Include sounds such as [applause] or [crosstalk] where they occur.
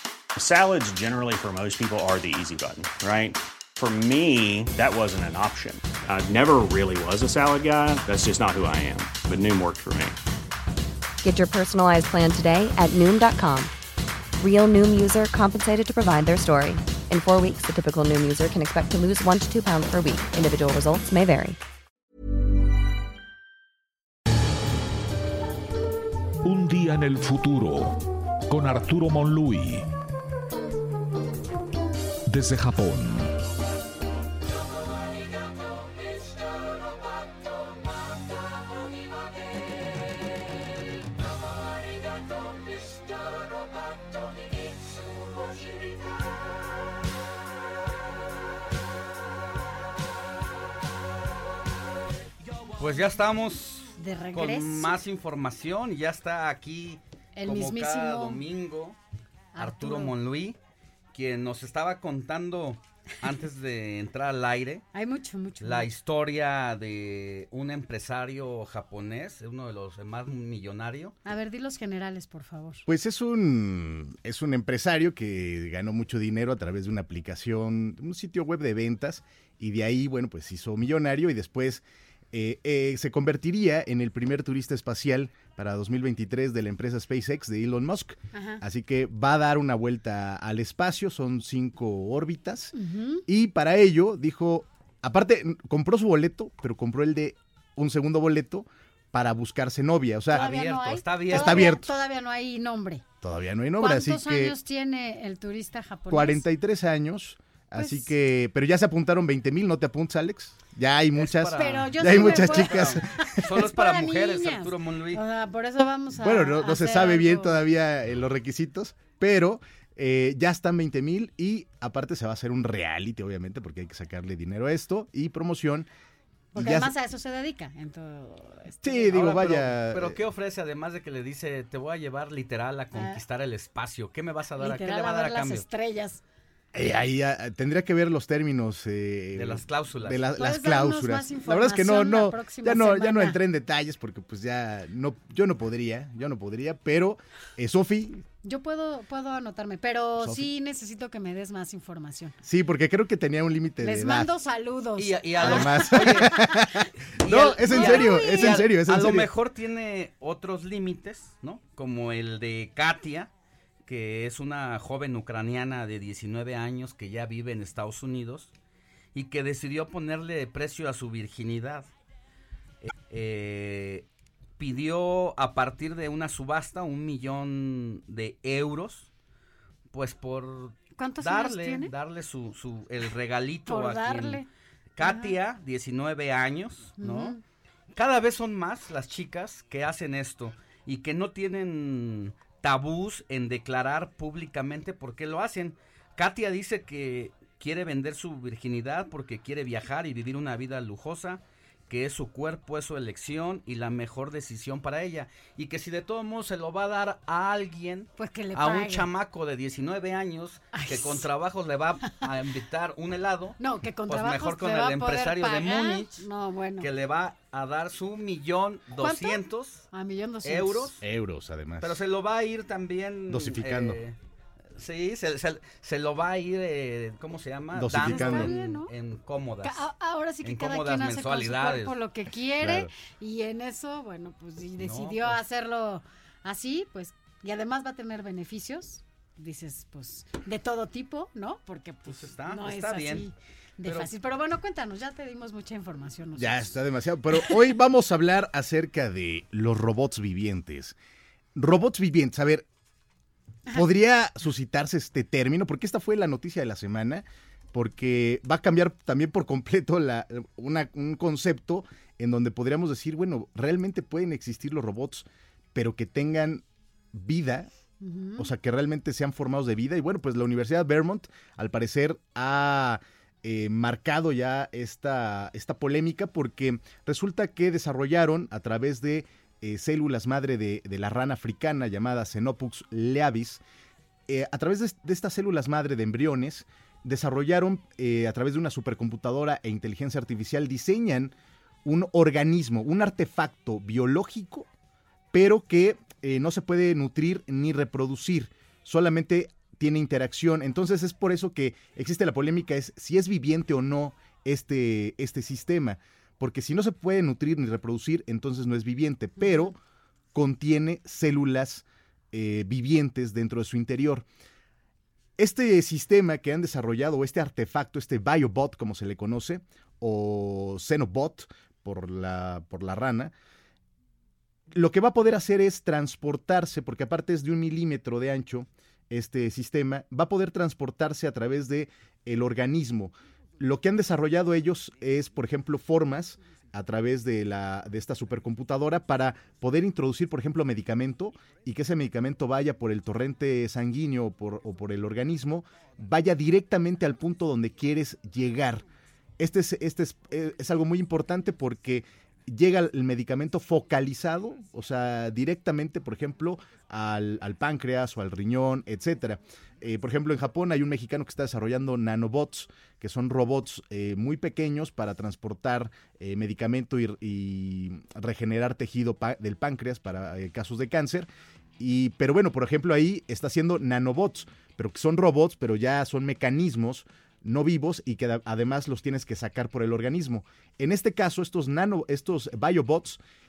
Salads, generally, for most people, are the easy button, right? For me, that wasn't an option. I never really was a salad guy. That's just not who I am. But Noom worked for me. Get your personalized plan today at Noom.com. Real Noom user compensated to provide their story. In four weeks, the typical Noom user can expect to lose one to two pounds per week. Individual results may vary. En el futuro con Arturo Monlui. Desde Japón. Pues ya estamos De con regreso. más información ya está aquí El como mismísimo cada domingo Arturo, Arturo. Monluí, quien nos estaba contando antes de entrar al aire Hay mucho, mucho. la mucho. historia de un empresario japonés, uno de los más millonarios. A ver, di los generales, por favor. Pues es un, es un empresario que ganó mucho dinero a través de una aplicación, un sitio web de ventas, y de ahí, bueno, pues hizo millonario y después eh, eh, se convertiría en el primer turista espacial para 2023 de la empresa SpaceX de Elon Musk. Ajá. Así que va a dar una vuelta al espacio, son cinco órbitas, y para ello dijo, aparte, compró su boleto, pero compró el de un segundo boleto para buscarse novia. O sea, Todavía abierto, no hay. está abierto. Está Todavía- abierto. Todavía no hay nombre. todavía no hay nombre, así ¿Cuántos que... años tiene el turista japonés? 43 años. Así Pues- que, pero ya se apuntaron 20 mil, ¿no te apuntas, Alex? Ya hay muchas. para- Pero yo ya hay sí muchas puedo- chicas. [laughs] Solo es para, para mujeres, niñas. Arturo Monluí. O sea, por eso vamos a. Bueno, no, no se sabe bien todavía eh, los requisitos, pero eh, ya están 20 mil y aparte se va a hacer un reality, obviamente, porque hay que sacarle dinero a esto y promoción. Porque además se- a eso se dedica. En todo esto. Sí, digo, Ahora, vaya. Pero, eh, ¿qué ofrece además de que le dice, te voy a llevar literal a conquistar el espacio? ¿Qué me vas a dar? ¿A ¿Qué Literal, le va a dar ver a las cambio? estrellas. Eh, ahí ah, tendría que ver los términos eh, De las cláusulas. de la- ¿Puedes las cláusulas. más La verdad es que no, no, ya no, ya no entré en detalles porque pues ya no, yo no podría, yo no podría, pero eh, Sofi, Yo puedo, puedo anotarme, pero sí necesito que me des más información. sí, porque creo que tenía un límite de Les edad. mando saludos. Y, y a lo Además. [laughs] y [laughs] No, al- es en serio, es en serio, es en a lo mejor tiene otros límites, ¿no? Como el de Katia, que es una joven ucraniana de 19 años que ya vive en Estados Unidos y que decidió ponerle precio a su virginidad. Eh, pidió a partir de una subasta un millón de euros, pues por ¿Cuántos años darle, darle su, su el regalito Por a quien-. Katia, 19 años, ¿no? Cada vez son más las chicas que hacen esto y que no tienen tabús en declarar públicamente por qué lo hacen. Katia dice que quiere vender su virginidad porque quiere viajar y vivir una vida lujosa, que es su cuerpo, es su elección y la mejor decisión para ella. Y que si de todos modos se lo va a dar a alguien, Pues que le a un chamaco de 19 años, Ay, que con sí. trabajos le va a invitar un helado, No, que con Pues trabajos mejor con el va a poder empresario de. Múnich, No, bueno. que le va a dar su millón doscientos A millón doscientos. euros, Euros, además. pero se lo va a ir también... Dosificando. eh, sí, se, se- se lo va a ir, eh, ¿cómo se llama? Dosificando. En, en cómodas. Ca- Ahora sí que en cada cómodas quien hace con su cuerpo lo que quiere Claro. y en eso, bueno, pues y decidió pues. hacerlo así, pues y además va a tener beneficios, dices, pues de todo tipo, ¿no? Porque pues, Pues está- no está es bien. así de Pero- fácil. Pero bueno, cuéntanos, ya te dimos mucha información. Ya está demasiado. Pero hoy vamos a hablar acerca de los robots vivientes. Robots vivientes, a ver, [laughs] ¿podría suscitarse este término? Porque esta fue la noticia de la semana, porque va a cambiar también por completo la, una- un concepto en donde podríamos decir, bueno, realmente pueden existir los robots, pero que tengan vida, o sea, que realmente sean formados de vida. Y bueno, pues la Universidad de Vermont, al parecer, ha eh, marcado ya esta, esta polémica porque resulta que desarrollaron a través de eh, células madre de, de la rana africana llamada Xenopus leavis, eh, a través de, de estas células madre de embriones, desarrollaron eh, a través de una supercomputadora e inteligencia artificial, diseñan un organismo, un artefacto biológico, pero que no se puede nutrir ni reproducir, solamente tiene interacción. Entonces es por eso que existe la polémica, es si es viviente o no este, este sistema, porque si no se puede nutrir ni reproducir, entonces no es viviente, pero contiene células eh, vivientes dentro de su interior. Este sistema que han desarrollado, este artefacto, este biobot, como se le conoce, o Xenobot por la, por la rana, lo que va a poder hacer es transportarse, porque aparte es de un milímetro de ancho, este sistema, va a poder transportarse a través de el organismo. Lo que han desarrollado ellos es, por ejemplo, formas a través de, la, de esta supercomputadora para poder introducir, por ejemplo, medicamento y que ese medicamento vaya por el torrente sanguíneo o por, por el organismo, vaya directamente al punto donde quieres llegar. Este es, este es, eh, es algo muy importante porque llega el medicamento focalizado, o sea, directamente, por ejemplo, al, al páncreas o al riñón, etcétera. Eh, por ejemplo, en Japón hay un mexicano que está desarrollando nanobots, que son robots eh, muy pequeños para transportar eh, medicamento y, y, regenerar tejido del páncreas para casos de cáncer. Y, pero bueno, por ejemplo, ahí está haciendo nanobots, pero que son robots, pero ya son mecanismos no vivos y que además los tienes que sacar por el organismo. En este caso, estos nano, estos biobots